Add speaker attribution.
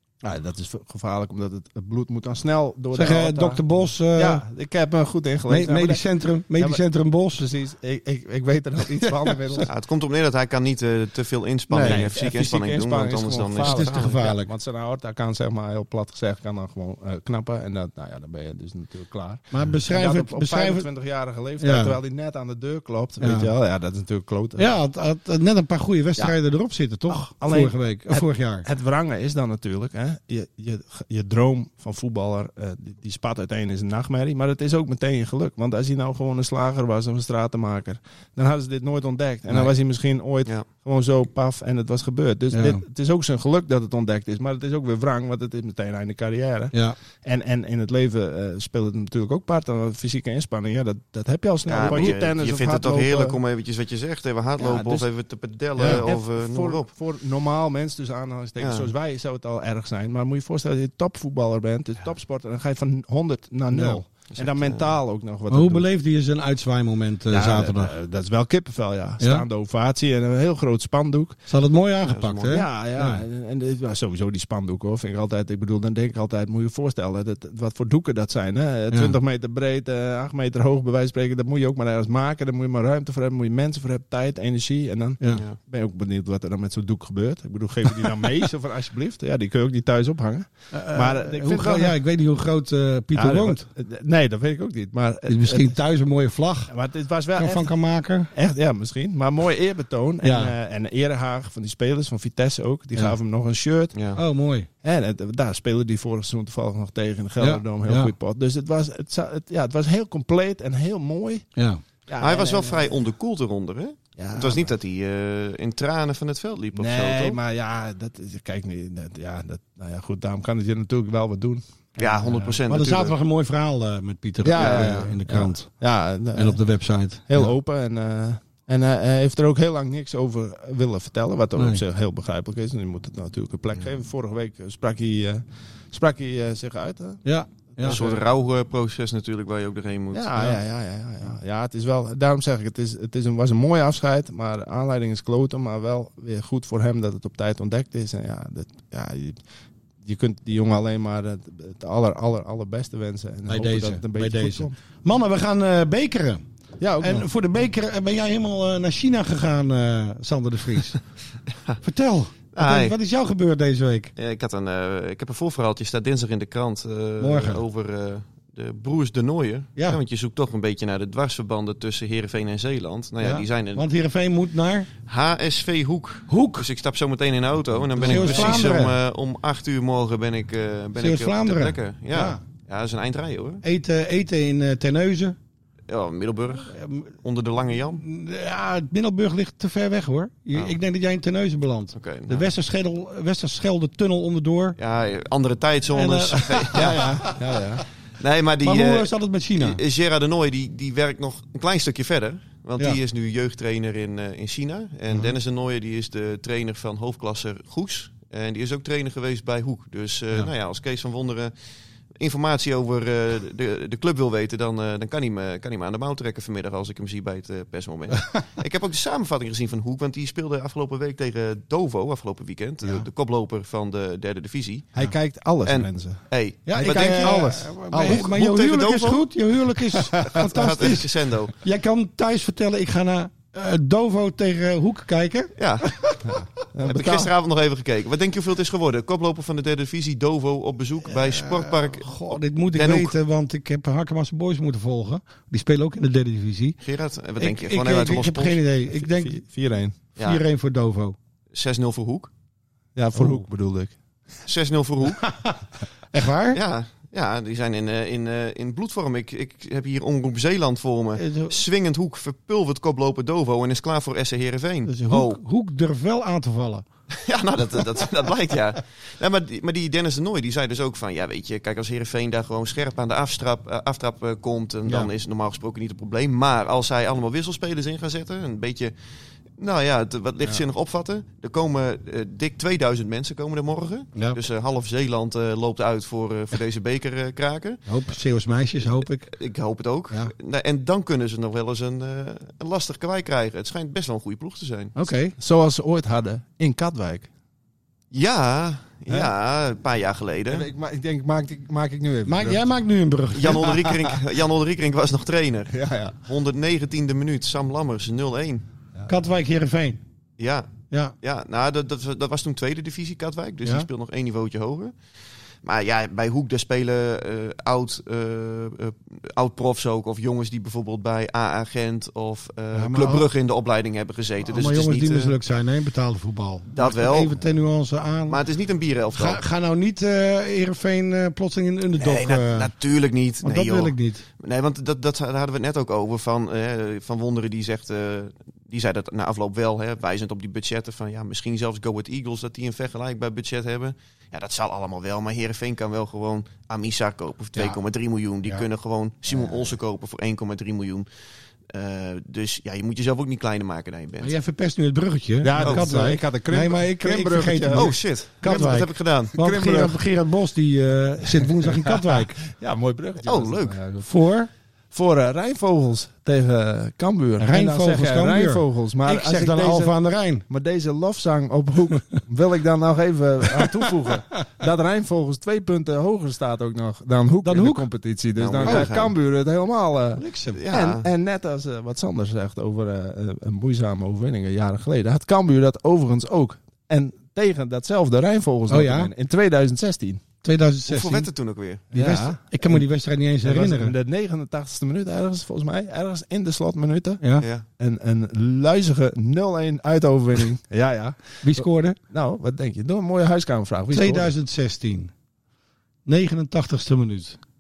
Speaker 1: Nou, dat is gevaarlijk omdat het het bloed moet dan snel door
Speaker 2: Zeg,
Speaker 1: de
Speaker 2: eh,
Speaker 1: aorta.
Speaker 2: dokter Bos, eh,
Speaker 1: ja, ik heb me goed
Speaker 2: me-
Speaker 1: ingelezen.
Speaker 2: medisch centrum, medisch
Speaker 1: maar-
Speaker 2: centrum Bos.
Speaker 1: Precies. Ik, ik, ik weet er nog iets van inmiddels.
Speaker 3: Ja, het komt op neer dat hij kan niet eh, te veel inspanning,
Speaker 1: Nee,
Speaker 3: eh, fysieke
Speaker 1: eh,
Speaker 3: inspanning doen, want
Speaker 1: inspanning is
Speaker 3: anders
Speaker 1: gewoon
Speaker 3: dan is het
Speaker 2: Het is te gevaarlijk.
Speaker 1: Ja, want zijn aorta kan, zeg maar, heel plat gezegd, kan dan gewoon eh, knappen. En dat, nou ja, dan ben je dus natuurlijk klaar.
Speaker 2: Maar
Speaker 1: En
Speaker 2: beschrijf
Speaker 1: dat
Speaker 2: het.
Speaker 1: op, op
Speaker 2: Beschrijf het.
Speaker 1: 25-jarige leeftijd,
Speaker 2: Ja.
Speaker 1: terwijl hij net aan de deur klopt.
Speaker 2: Ja.
Speaker 1: Weet je wel, ja, dat is natuurlijk kloten.
Speaker 2: Ja, het had net een paar goede wedstrijden erop zitten, toch?
Speaker 1: Oh, alleen-
Speaker 2: vorige week, eh,
Speaker 1: het-
Speaker 2: vorig jaar.
Speaker 1: Het wrange is dan natuurlijk, hè, je, je, je droom van voetballer, eh, die, die spat uiteen is een nachtmerrie. Maar het is ook meteen je geluk. Want als hij nou gewoon een slager was of een stratenmaker, dan hadden ze dit nooit ontdekt. En
Speaker 2: Nee.
Speaker 1: dan was hij misschien ooit
Speaker 3: Ja.
Speaker 1: Gewoon zo, paf, en het was gebeurd. Dus
Speaker 2: Ja.
Speaker 1: dit, het is ook zijn geluk dat het ontdekt is. Maar het is ook weer wrang, want het is meteen einde carrière.
Speaker 2: Ja,
Speaker 1: En, en in het leven eh, speelt het natuurlijk ook part. aan fysieke inspanning, ja, dat, dat heb je al snel.
Speaker 3: Ja, maar
Speaker 1: Want
Speaker 3: je, je
Speaker 1: of
Speaker 3: vindt het toch
Speaker 1: hardlopen-
Speaker 3: heerlijk om eventjes wat je zegt, even hardlopen
Speaker 1: Ja, dus-
Speaker 3: of even te pedellen
Speaker 1: Ja.
Speaker 3: of eh,
Speaker 1: En
Speaker 3: noem
Speaker 1: voor,
Speaker 3: maar op.
Speaker 1: voor normaal mensen, dus aanhalingstekens,
Speaker 3: Ja.
Speaker 1: zoals wij, zou het al erg zijn. Maar moet je je voorstellen dat je topvoetballer bent, een topsporter, en dan ga je van 100 naar 0.
Speaker 3: is
Speaker 1: en dan
Speaker 3: echt, eh,
Speaker 1: mentaal ook nog wat.
Speaker 2: maar hoe
Speaker 1: aan doen.
Speaker 2: beleefde je zijn uitzwaai-moment eh,
Speaker 1: Ja,
Speaker 2: zaterdag?
Speaker 1: eh, eh, dat is wel kippenvel, ja. Staande ovatie en een heel groot spandoek.
Speaker 2: Ze hadden het mooi
Speaker 3: dat
Speaker 2: aangepakt,
Speaker 3: is
Speaker 2: hè?
Speaker 3: mooi.
Speaker 1: Ja, ja.
Speaker 2: Ja.
Speaker 1: En, en dit- ja, sowieso die spandoek hoor. Vind ik altijd. Ik bedoel, dan denk ik altijd, moet je je voorstellen dat, wat voor doeken dat zijn. Hè? 20 meter breed, eh 8 meter hoog, bij wijze van spreken. Dat moet je ook maar ergens maken. Daar moet je maar ruimte voor hebben. Moet je mensen voor hebben, tijd, energie. En dan
Speaker 2: Ja.
Speaker 3: Ja.
Speaker 1: ben je ook benieuwd wat er dan met zo'n doek gebeurt. Ik bedoel, geef je die nou mee, zo van alsjeblieft. Ja, die kun je ook niet thuis ophangen.
Speaker 2: Eh,
Speaker 1: Maar,
Speaker 2: eh,
Speaker 1: eh, ik
Speaker 2: hoe
Speaker 1: vind
Speaker 2: gro-
Speaker 1: wel-
Speaker 2: ja, ik weet niet hoe groot eh, Pieter
Speaker 1: Ja, dat- eh,
Speaker 2: woont.
Speaker 1: Nee, dat weet ik ook niet. Maar, het-
Speaker 3: Dus
Speaker 2: Die misschien thuis een mooie vlag
Speaker 1: het- maar het was wel echt
Speaker 2: van kan maken.
Speaker 1: Echt, ja, misschien. Maar mooi eerbetoon. En,
Speaker 2: Ja.
Speaker 1: eh, en erehaag van die spelers, van Vitesse ook. Die
Speaker 2: Ja.
Speaker 1: gaven hem nog een shirt.
Speaker 3: Ja.
Speaker 2: Oh, mooi.
Speaker 1: En het- eh, daar speelde die vorig seizoen toevallig nog tegen in de Gelderdoom.
Speaker 2: Ja,
Speaker 1: Heel
Speaker 2: ja.
Speaker 1: goed pot. Dus het was, het, za- het- ja, het was heel compleet en heel mooi.
Speaker 2: Ja.
Speaker 1: Ja,
Speaker 3: Maar hij
Speaker 1: en-
Speaker 3: was wel
Speaker 1: en-
Speaker 3: vrij onderkoeld eronder, hè?
Speaker 1: ja,
Speaker 3: het was niet dat hij eh, in tranen van het veld liep of zo,
Speaker 1: Nee,
Speaker 3: toch?
Speaker 1: maar ja, dat, is- kijk, nee, dat, ja, dat, nou ja, goed, daarom kan het je natuurlijk wel wat doen.
Speaker 3: Ja, 100 procent
Speaker 2: Maar er
Speaker 3: natuurlijk.
Speaker 2: zaterdag een mooi verhaal eh, met Pieter
Speaker 1: Ja,
Speaker 2: eh,
Speaker 1: ja, ja.
Speaker 2: in de krant.
Speaker 1: Ja, en, eh,
Speaker 2: En op de website.
Speaker 1: heel
Speaker 2: Ja.
Speaker 1: open en... eh, en eh, hij heeft er ook heel lang niks over willen vertellen, wat
Speaker 2: Nee.
Speaker 1: op zich heel begrijpelijk is. En je moet het natuurlijk een plek geven. Vorige week eh, sprak hij, eh, sprak hij eh, zich uit. Hè?
Speaker 2: Ja. ja.
Speaker 3: Een soort rouwproces natuurlijk waar je ook doorheen moet.
Speaker 1: Ja, ja, ja, ja, ja, ja. ja, het is wel, daarom zeg ik, het, is, het is een, was een mooi afscheid, maar de aanleiding is kloten, maar wel weer goed voor hem dat het op tijd ontdekt is. En ja, dat, ja je, je kunt die jongen alleen maar het, het aller, aller, allerbeste wensen. En
Speaker 2: Bij
Speaker 1: hopen
Speaker 2: deze,
Speaker 1: dat het een
Speaker 2: bij
Speaker 1: beetje
Speaker 2: deze.
Speaker 1: Goed
Speaker 2: Mannen, we gaan eh, bekeren.
Speaker 1: komt. Ja, ook
Speaker 2: en
Speaker 1: nog.
Speaker 2: voor de beker eh, ben jij helemaal eh, naar China gegaan, eh, Sander de Vries. Vertel, wat,
Speaker 3: Ah,
Speaker 2: is- wat is jou gebeurd deze week?
Speaker 3: Ja, ik, had een, eh, ik heb een voorverhaaltje, staat dinsdag in de krant. eh,
Speaker 2: Morgen.
Speaker 3: Over eh, de broers de Nooijen.
Speaker 2: Ja.
Speaker 3: Ja. want je zoekt toch een beetje naar de dwarsverbanden tussen Heerenveen en Zeeland. Nou ja,
Speaker 2: Ja,
Speaker 3: die zijn een
Speaker 2: Want Heerenveen moet naar...
Speaker 3: HSV Hoek.
Speaker 2: Hoek.
Speaker 3: Dus ik stap zo meteen in de auto en dan ben ik precies om,
Speaker 2: Zeeuws-Vlaanderen.
Speaker 3: eh, om acht uur morgen ben ik, eh ben ik op de
Speaker 2: Zeeuws-Vlaanderen.
Speaker 3: plekken. Ja.
Speaker 2: Ja.
Speaker 3: Ja. dat is een eindrij hoor.
Speaker 2: Eten, eten in eh Terneuzen.
Speaker 3: Ja, Middelburg,
Speaker 2: Eh, m-
Speaker 3: onder de Lange Jan. Oké.
Speaker 2: Ja, Middelburg ligt te ver weg hoor. Je-
Speaker 3: Oh.
Speaker 2: Ik denk dat jij in Terneuzen belandt.
Speaker 3: nou.
Speaker 2: De Westerschelde, Westerschelde tunnel onderdoor.
Speaker 3: Ja, andere tijdzones.
Speaker 2: En, eh,
Speaker 1: ja, ja, ja, ja.
Speaker 3: nee, maar die...
Speaker 2: maar hoe
Speaker 3: eh,
Speaker 2: zat het met China?
Speaker 3: Eh, Gerard de Nooy die, die werkt nog een klein stukje verder. Want
Speaker 2: Ja. Mhm.
Speaker 3: die is nu jeugdtrainer in, eh, in China. En Dennis de Nooy die is de trainer van hoofdklasser Goes. En die is ook trainer geweest bij Hoek. Dus eh,
Speaker 2: Ja.
Speaker 3: nou ja, als Kees van Wonderen informatie over eh, de, de club wil weten... dan, eh, dan kan, hij me, kan hij me aan de mouw trekken vanmiddag als ik hem zie bij het eh, persmoment. ik heb ook de samenvatting gezien van Hoek. Want die speelde afgelopen week tegen Dovo, afgelopen weekend. eh,
Speaker 2: Ja.
Speaker 3: De, de koploper van de derde divisie.
Speaker 1: Hij kijkt alles,
Speaker 3: En-
Speaker 1: mensen.
Speaker 3: Hey,
Speaker 2: Ja,
Speaker 3: wat
Speaker 2: ik
Speaker 3: denk
Speaker 2: eh,
Speaker 3: je?
Speaker 1: Alles.
Speaker 2: eh, Maar,
Speaker 1: Alles.
Speaker 2: maar
Speaker 3: Hoek
Speaker 2: jouw
Speaker 3: tegen
Speaker 2: huwelijk is
Speaker 3: Dovo?
Speaker 2: goed. Je huwelijk is
Speaker 3: Gaat even
Speaker 2: fantastisch.
Speaker 3: crescendo.
Speaker 2: Jij kan thuis vertellen, ik ga naar eh, Dovo tegen eh, Hoek kijken.
Speaker 3: Ja.
Speaker 1: Eh,
Speaker 3: Heb ik
Speaker 1: betaal-
Speaker 3: gisteravond nog even gekeken. Wat denk je hoeveel het is geworden? Koploper van de derde divisie, Dovo op bezoek bij Sportpark.
Speaker 2: Goh, dit moet ik
Speaker 3: Den Hoek.
Speaker 2: weten, want ik heb Harkemasse Boys moeten volgen. Die spelen ook in de derde divisie.
Speaker 3: Gerard, eh, wat denk je?
Speaker 2: Ik,
Speaker 3: Gewoon
Speaker 2: ik,
Speaker 3: even
Speaker 2: ik,
Speaker 3: uit de
Speaker 2: ik
Speaker 3: losse
Speaker 2: heb geen idee. Ik denk 4-1
Speaker 1: Vier- 4-1.
Speaker 3: pols. Ja,
Speaker 2: voor Dovo.
Speaker 3: 6-0 voor Hoek. 6-0
Speaker 1: Ja, voor
Speaker 2: Oh.
Speaker 1: Hoek bedoelde ik.
Speaker 3: voor Hoek.
Speaker 2: Echt waar?
Speaker 3: Ja, ja die zijn in, eh, in, eh, in bloedvorm. Ik, ik heb hier Omroep Zeeland voor me.
Speaker 2: Eh, zo-
Speaker 3: Swingend Hoek verpulvert koploper Dovo en is klaar voor SC Heerenveen.
Speaker 2: Dus
Speaker 3: Ho.
Speaker 1: Oh.
Speaker 2: Hoek, Hoek durft wel aan te vallen.
Speaker 3: Ja, nou, dat, dat, dat blijkt, ja. Nee, maar, die, maar die Dennis de Nooy, die zei dus ook van... Ja, weet je, kijk, als Heerenveen daar gewoon scherp aan de afstrap, eh, aftrap eh, komt... En dan
Speaker 2: Ja.
Speaker 3: is het normaal gesproken niet het probleem. Maar als zij allemaal wisselspelers in gaan zetten... Een beetje, nou ja, het, wat lichtzinnig opvatten. Er komen eh, dik 2000 mensen komen er morgen.
Speaker 2: Ja.
Speaker 3: Dus eh, half Zeeland eh, loopt uit voor, eh, voor deze bekerkraken.
Speaker 2: Hoop Zeeuws meisjes, hoop ik.
Speaker 3: Ik hoop het ook.
Speaker 2: Ja.
Speaker 3: Nou, en dan kunnen ze nog wel eens een, eh, een lastig kwijt krijgen. Het schijnt best wel een goede ploeg te zijn.
Speaker 2: Oké.
Speaker 1: Zoals ze ooit hadden in Katwijk.
Speaker 3: Ja, ja een paar jaar geleden.
Speaker 1: Ik, ma- ik denk, maak ik, maak ik nu even.
Speaker 2: Maak- jij maakt nu een brug.
Speaker 3: Jan Olderiekrink, Jan Olderiekrink was nog trainer.
Speaker 1: Ja, ja.
Speaker 3: 119e minuut, Sam Lammers 0-1.
Speaker 2: Katwijk, Heerenveen.
Speaker 3: Ja,
Speaker 2: Ja.
Speaker 3: ja nou, dat, dat, dat was toen tweede divisie Katwijk, dus
Speaker 2: Ja.
Speaker 3: die speelt nog één niveautje hoger. Maar ja, bij Hoek daar spelen eh, oud, eh, eh, oud-profs ook, of jongens die bijvoorbeeld bij AA Gent of eh
Speaker 2: maar
Speaker 3: Club
Speaker 2: ook-
Speaker 3: Brugge in de opleiding hebben gezeten. Dus
Speaker 2: Allemaal
Speaker 3: het is
Speaker 2: jongens
Speaker 3: niet,
Speaker 2: die
Speaker 3: eh,
Speaker 2: mislukt zijn, nee, betaalde voetbal.
Speaker 3: dat wel,
Speaker 2: Even ten nuance aan.
Speaker 3: maar het is niet een bierenelftal.
Speaker 2: ga, ga nou niet eh Heerenveen eh, plotseling in de underdog.
Speaker 3: nee, na-
Speaker 2: eh,
Speaker 3: natuurlijk niet.
Speaker 2: want
Speaker 3: nee,
Speaker 2: dat
Speaker 3: joh.
Speaker 2: wil ik niet.
Speaker 3: Nee, want dat, dat, daar hadden we het net ook over. Van, eh, van Wonderen die zegt, eh, Die zei dat na afloop wel, hè, wijzend op die budgetten van ja, misschien zelfs Go With Eagles dat die een vergelijkbaar budget hebben. Ja, dat zal allemaal wel, maar Herenveen kan wel gewoon Amisa kopen
Speaker 2: Ja.
Speaker 3: voor 2,3 miljoen. Die
Speaker 2: Ja.
Speaker 3: kunnen gewoon Simon Olsen kopen voor 1,3 miljoen. Eh, dus ja, je moet jezelf ook niet kleiner maken dan je bent.
Speaker 2: Maar jij verpest nu het bruggetje.
Speaker 1: Ja, dat,
Speaker 2: Katwijk.
Speaker 1: eh, ik had een krimp,
Speaker 2: Nee, maar ik, ik vergeet het
Speaker 3: Oh
Speaker 2: niet.
Speaker 3: shit,
Speaker 2: Katwijk.
Speaker 3: wat heb ik gedaan?
Speaker 2: Want
Speaker 1: krimbrug.
Speaker 2: Gerard, Gerard Bos die, eh, zit woensdag in Katwijk.
Speaker 1: Ja, mooi bruggetje.
Speaker 3: Oh,
Speaker 1: was dat
Speaker 3: leuk.
Speaker 1: nou, ja.
Speaker 2: Voor.
Speaker 1: Voor eh, Rijnvogels tegen eh, Cambuur. En dan
Speaker 2: Rijnvogels,
Speaker 1: zeg jij
Speaker 2: Cambuur.
Speaker 1: Rijnvogels. Maar
Speaker 2: ik
Speaker 1: als
Speaker 2: zeg dan
Speaker 1: deze,
Speaker 2: Alfa aan de Rijn.
Speaker 1: Maar deze lofzang op hoek wil ik dan nog even aan toevoegen. dat Rijnvogels twee punten hoger staat ook nog dan Hoek
Speaker 2: Dan
Speaker 1: in
Speaker 2: Hoek?
Speaker 1: de competitie. Dus
Speaker 3: Nou,
Speaker 1: dan
Speaker 3: maar
Speaker 1: krijgt
Speaker 3: we gaan-
Speaker 1: Cambuur het helemaal... eh,
Speaker 3: Ja.
Speaker 1: En, en net als eh, wat Sander zegt over eh, eh, een moeizame overwinning een jaren geleden, had Cambuur dat overigens ook. En tegen datzelfde Rijnvogels
Speaker 2: Oh
Speaker 1: nog te
Speaker 2: ja?
Speaker 1: winnen. in 2016.
Speaker 2: 2016.
Speaker 3: Hoeveel werd het toen ook weer?
Speaker 2: Die
Speaker 1: Ja.
Speaker 2: wedstrijd- ik kan me die wedstrijd niet eens
Speaker 1: Dat was in
Speaker 2: herinneren.
Speaker 1: de 89ste minuut ergens, volgens mij. Ergens in de slotminuten.
Speaker 2: Ja.
Speaker 3: Ja.
Speaker 1: Een, een luizige 0-1 uitoverwinning. ja, ja.
Speaker 2: Wie scoorde?
Speaker 1: Nou, wat denk je? Doe een mooie huiskamervraag. Wie scoorde?
Speaker 2: 2016. 89ste minuut.